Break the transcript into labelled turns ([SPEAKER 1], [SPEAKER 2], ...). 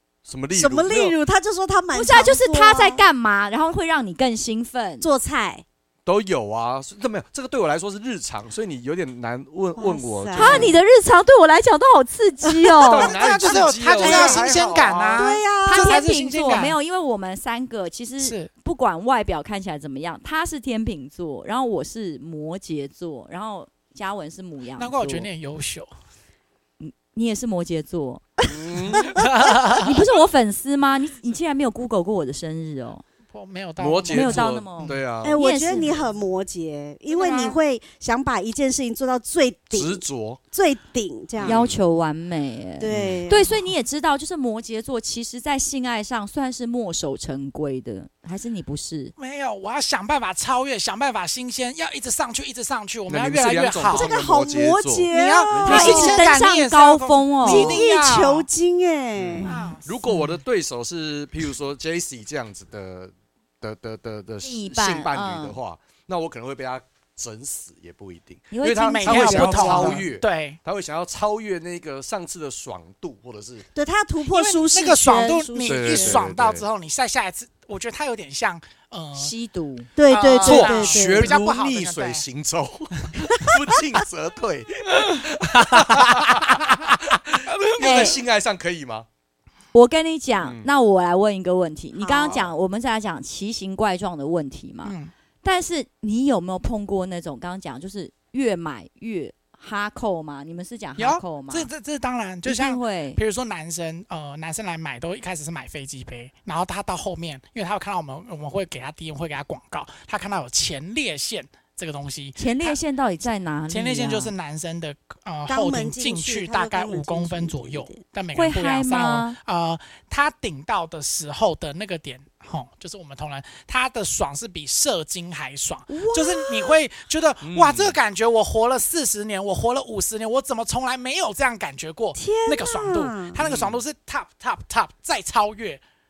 [SPEAKER 1] 什么例如
[SPEAKER 2] 什么例
[SPEAKER 1] 没有
[SPEAKER 2] 如？他就说他蛮
[SPEAKER 3] 不是啊，就是
[SPEAKER 2] 常做
[SPEAKER 3] 他在
[SPEAKER 2] 啊
[SPEAKER 3] 干嘛，然后会让你更兴奋。
[SPEAKER 2] 做菜，
[SPEAKER 1] 都有啊，是这没有这个对我来说是日常，所以你有点难问
[SPEAKER 2] 哇
[SPEAKER 1] 问我、
[SPEAKER 2] 塞
[SPEAKER 1] 就是
[SPEAKER 3] 啊，你的日常对我来讲都好刺激哦
[SPEAKER 1] 到。
[SPEAKER 4] 那
[SPEAKER 1] 底
[SPEAKER 4] 那
[SPEAKER 1] 哪
[SPEAKER 4] 个就
[SPEAKER 1] 里
[SPEAKER 4] 是
[SPEAKER 1] 刺
[SPEAKER 4] 有
[SPEAKER 1] 激
[SPEAKER 4] 他
[SPEAKER 1] 了
[SPEAKER 4] 就是
[SPEAKER 1] 我
[SPEAKER 4] 要
[SPEAKER 1] 觉得
[SPEAKER 4] 新
[SPEAKER 1] 还
[SPEAKER 4] 鲜
[SPEAKER 1] 好
[SPEAKER 4] 感
[SPEAKER 1] 啊
[SPEAKER 4] 啊，
[SPEAKER 2] 对呀，
[SPEAKER 3] 他
[SPEAKER 4] 这才
[SPEAKER 3] 天
[SPEAKER 4] 是
[SPEAKER 3] 秤
[SPEAKER 4] 新鲜
[SPEAKER 3] 座
[SPEAKER 4] 感
[SPEAKER 3] 没有，因为我们三个其实
[SPEAKER 4] 是
[SPEAKER 3] 不管外表看起来怎么样，他是天秤座，然后我是摩羯座，然后嘉文是母羊。
[SPEAKER 4] 难怪我觉得你，很优秀，
[SPEAKER 3] 你也是摩羯座，
[SPEAKER 1] 嗯
[SPEAKER 4] 啊
[SPEAKER 3] 你不是我粉丝吗？你你竟然没有 Google 过我的生日哦？
[SPEAKER 4] 我没有到
[SPEAKER 1] 摩
[SPEAKER 3] 没
[SPEAKER 1] 羯
[SPEAKER 3] 有到
[SPEAKER 1] 座
[SPEAKER 3] 那么
[SPEAKER 1] 对啊，
[SPEAKER 2] 哎，我
[SPEAKER 3] 你也
[SPEAKER 2] 觉得
[SPEAKER 3] 是啊
[SPEAKER 2] 你很摩羯，因
[SPEAKER 4] 的
[SPEAKER 2] 为
[SPEAKER 4] 吗
[SPEAKER 2] 你会想把一件事情做到最
[SPEAKER 1] 执
[SPEAKER 2] 顶、
[SPEAKER 1] 着
[SPEAKER 2] 最顶这
[SPEAKER 4] 啊
[SPEAKER 2] 样。
[SPEAKER 3] 要求完美、哎。
[SPEAKER 2] 对
[SPEAKER 3] 对，，所以你也知道，就是摩羯座，其实在性爱上算是墨守成规的，还是你不是？
[SPEAKER 4] 没有，我要想办法超越，想办法新鲜，要一直上去，一直上去，我们
[SPEAKER 1] 那
[SPEAKER 4] 要
[SPEAKER 1] 你
[SPEAKER 4] 越
[SPEAKER 1] 们
[SPEAKER 4] 来
[SPEAKER 1] 是
[SPEAKER 4] 越
[SPEAKER 1] 两种
[SPEAKER 4] 好。
[SPEAKER 1] 不
[SPEAKER 2] 这
[SPEAKER 1] 同
[SPEAKER 2] 个好
[SPEAKER 1] 摩羯
[SPEAKER 2] 摩
[SPEAKER 1] 座
[SPEAKER 2] 羯啊，
[SPEAKER 4] 你要
[SPEAKER 3] 他一
[SPEAKER 4] 新
[SPEAKER 3] 直
[SPEAKER 4] 鲜
[SPEAKER 3] 登
[SPEAKER 4] 感你
[SPEAKER 3] 上
[SPEAKER 4] 也是要
[SPEAKER 3] 高
[SPEAKER 4] 控制
[SPEAKER 3] 峰哦，
[SPEAKER 4] 你
[SPEAKER 2] 精
[SPEAKER 4] 一定
[SPEAKER 2] 益
[SPEAKER 4] 要
[SPEAKER 2] 求精哎，
[SPEAKER 4] 啊
[SPEAKER 1] 如果我的对手是譬如说 J C 这样子的的的的的
[SPEAKER 3] 另一
[SPEAKER 1] 性
[SPEAKER 3] 半
[SPEAKER 1] 伴侣的
[SPEAKER 3] 嗯
[SPEAKER 1] 话，那我可能会被他整死，也不一定，
[SPEAKER 3] 你
[SPEAKER 1] 因为
[SPEAKER 3] 会
[SPEAKER 1] 他
[SPEAKER 3] 经
[SPEAKER 4] 每
[SPEAKER 1] 他
[SPEAKER 4] 天
[SPEAKER 1] 会
[SPEAKER 4] 有
[SPEAKER 1] 想要
[SPEAKER 4] 不同
[SPEAKER 1] 超
[SPEAKER 4] 的
[SPEAKER 1] 越，
[SPEAKER 4] 对，
[SPEAKER 1] 他会想要超越那个上次的爽度，或者是
[SPEAKER 2] 对他要突破舒适
[SPEAKER 4] 那个爽
[SPEAKER 2] 圈，
[SPEAKER 4] 度，
[SPEAKER 2] 舒
[SPEAKER 4] 你
[SPEAKER 2] 适
[SPEAKER 1] 对
[SPEAKER 4] 一
[SPEAKER 1] 对
[SPEAKER 2] 圈
[SPEAKER 4] 爽到之后，你再下一次，我觉得它有点像，呃，
[SPEAKER 3] 吸毒，
[SPEAKER 2] 对对
[SPEAKER 4] 啊
[SPEAKER 2] 对
[SPEAKER 4] 做
[SPEAKER 2] 对
[SPEAKER 1] 学
[SPEAKER 2] 对，
[SPEAKER 4] 比较不
[SPEAKER 1] 如
[SPEAKER 4] 好的
[SPEAKER 1] 逆
[SPEAKER 4] 那
[SPEAKER 1] 水
[SPEAKER 4] 对
[SPEAKER 1] 行舟，不进则退。用在性爱上可以吗？
[SPEAKER 3] 我跟你讲，
[SPEAKER 1] 嗯
[SPEAKER 3] 那我来问一个问题，你刚刚
[SPEAKER 2] 好
[SPEAKER 3] 讲我们是在讲奇形怪状的问题嘛？
[SPEAKER 4] 嗯，
[SPEAKER 3] 但是你有没有碰过那种刚刚讲就是越买越哈扣吗？你们是讲哈
[SPEAKER 4] 有
[SPEAKER 3] 扣吗？
[SPEAKER 4] 这这这当然就
[SPEAKER 3] 一定
[SPEAKER 4] 像。
[SPEAKER 3] 会
[SPEAKER 4] 比如说男生，呃，男生来买都一开始是买飞机杯，然后他到后面，因为他有看到我们，我们会给他低音，会给他广告，他看到有前列腺这个东西，
[SPEAKER 3] 前列腺到底在哪里、啊？
[SPEAKER 4] 前列腺就是男生的呃
[SPEAKER 2] 肛
[SPEAKER 4] 后
[SPEAKER 2] 门
[SPEAKER 4] 庭
[SPEAKER 2] 进
[SPEAKER 4] 进
[SPEAKER 2] 去
[SPEAKER 4] 去
[SPEAKER 2] 它
[SPEAKER 4] 大
[SPEAKER 2] 的
[SPEAKER 4] 概
[SPEAKER 2] 肛门
[SPEAKER 4] 五公
[SPEAKER 2] 进
[SPEAKER 4] 分
[SPEAKER 2] 去
[SPEAKER 4] 左
[SPEAKER 2] 一
[SPEAKER 4] 右
[SPEAKER 2] 点，
[SPEAKER 4] 但每个
[SPEAKER 3] 会
[SPEAKER 4] 人不一
[SPEAKER 3] 嗨
[SPEAKER 4] 样。三毫
[SPEAKER 3] 吗？
[SPEAKER 4] 呃，他顶到的时候的那个点，吼，就是我们同人，他的爽是比射精还爽，就是你会觉得哇，
[SPEAKER 1] 嗯
[SPEAKER 4] 这个感觉我活了四十年，我活了五十年，我怎么从来没有这样感觉过？
[SPEAKER 2] 天
[SPEAKER 4] 那个爽度
[SPEAKER 2] 哪，
[SPEAKER 4] 他那个爽度是 top top top 再超越，